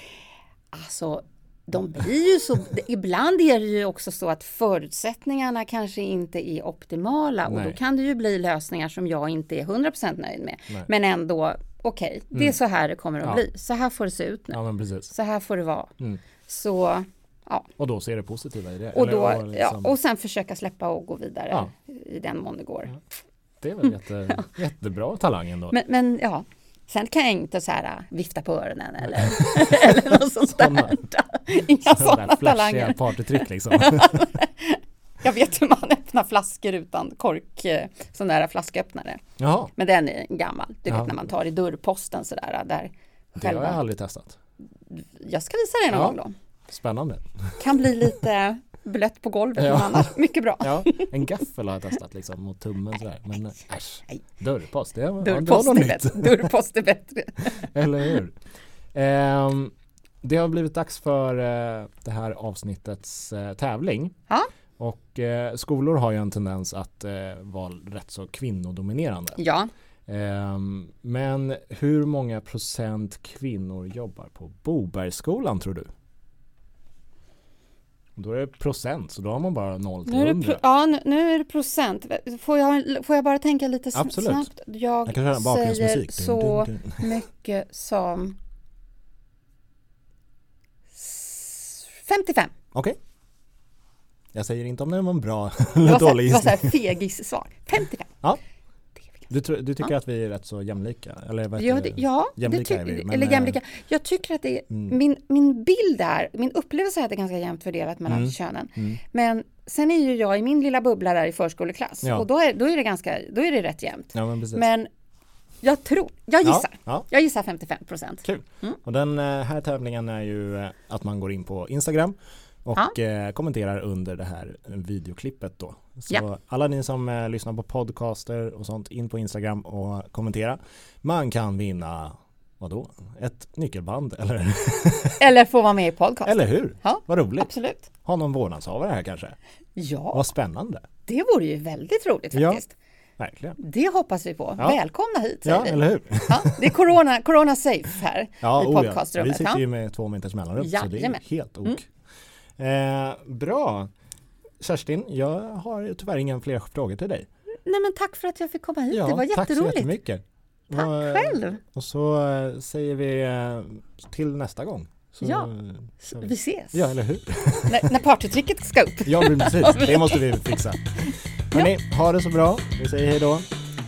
Alltså, de blir ju så... Ibland är det ju också så att förutsättningarna kanske inte är optimala och Nej. då kan det ju bli lösningar som jag inte är 100% nöjd med. Nej. Mm. Men ändå, okej, det är så här det kommer att Ja. bli. Så här får det se ut nu. Ja men precis. Så här får det vara. Mm. Så, ja. Och då ser det positiva i det. Och, Eller, då, liksom- ja, och sen försöka släppa och gå vidare Ja. i den mån det går. Det är väl jätte, jättebra talang ändå. Men, men ja, sen kan jag inte så här äh, vifta på öronen eller, eller något sånt Såna- där. Inga Sådana sådana talanger. flashiga partytrick liksom. Jag vet hur man öppnar flaskor utan kork, eh, sån där flasköppnare. Jaha, Men den är gammal. Du vet Ja. när man tar i dörrposten sådär. eh, Där det har själva. jag Jag. aldrig testat. ska visa dig någon Ja. gång då. Spännande. Kan bli lite blött på golvet Ja. men annars mycket bra. Ja, en gaffel har jag testat liksom mot tummen sådär. Men eh, äsch, Nej. dörrpost, det var, ja, det var Dörrpost, något är nytt. bättre. Dörrpost är bättre. Eller hur? Ehm, det har blivit dags för eh, det här avsnittets eh, tävling. Ja. Och eh, skolor har ju en tendens att eh, vara rätt så kvinnodominerande. Ja, Ehm, men hur många procent kvinnor jobbar på Bobergsskolan tror du? Då är det procent, så då har man bara 0 till nu är, det 100. pro- ja, nu, nu är det procent. Får jag, får jag bara tänka lite sn- Absolut. snabbt? Jag, Jag kan höra säger bakgrundsmusik. så Dun, dun, dun. mycket som s- 55. Okej. Jag säger inte om det var en bra Det eller var så här- dålig det var så gissning. här fegis-svar. 55. Ja. Det är väl ganska- Du, tr- du tycker att vi är rätt så jämlika? Eller vad heter Ja, det, ja det Jämlika ty- är vi, men, eller eh, mm. jämlika. Jag tycker att det är, min, min bild är, min upplevelse är att det är ganska jämnt fördelat mellan Mm. könen. Men sen är ju jag i min lilla bubbla där i förskoleklass Ja. och då är, då är det ganska, då är det rätt jämnt. Ja, men precis. Men jag tror, jag Ja, gissar. Mm. ja. Jag gissar 55 procent. Kul. Och den eh, här tävlingen är ju eh, att man går in på Instagram och eh, kommenterar under det här videoklippet då. Så Ja. alla ni som eh, lyssnar på podcaster och sånt, in på Instagram och kommentera. Man kan vinna, vadå? Ett nyckelband, eller, Eller får vara med i podcast. eller hur? Ja, Vad roligt. Absolut. Ha någon vårdnadshavare här kanske. Ja, Vad spännande. det vore ju väldigt roligt Ja. faktiskt. Verkligen. Eh, Det hoppas vi på. Ja. Välkomna hit säger Ja, vi. eller hur? Ja, det är corona, corona safe här i oh Vi podcastrummet. sitter Ja. ju med två meters mellanrum så det är ju Jajamän. Mm. helt ok. Eh, bra. Kerstin, jag har tyvärr inga fler frågor till dig. Nej men tack för att jag fick komma hit, Ja, det var Tack så jätteroligt. jättemycket. Tack och, eh, själv. Och så eh, säger vi eh, till nästa gång. Så, Ja. Vi ses. ja, eller hur? När, när partytricket ska upp. Ja, men precis. Det måste vi fixa. Hörni, ha det så bra. Vi säger hej då.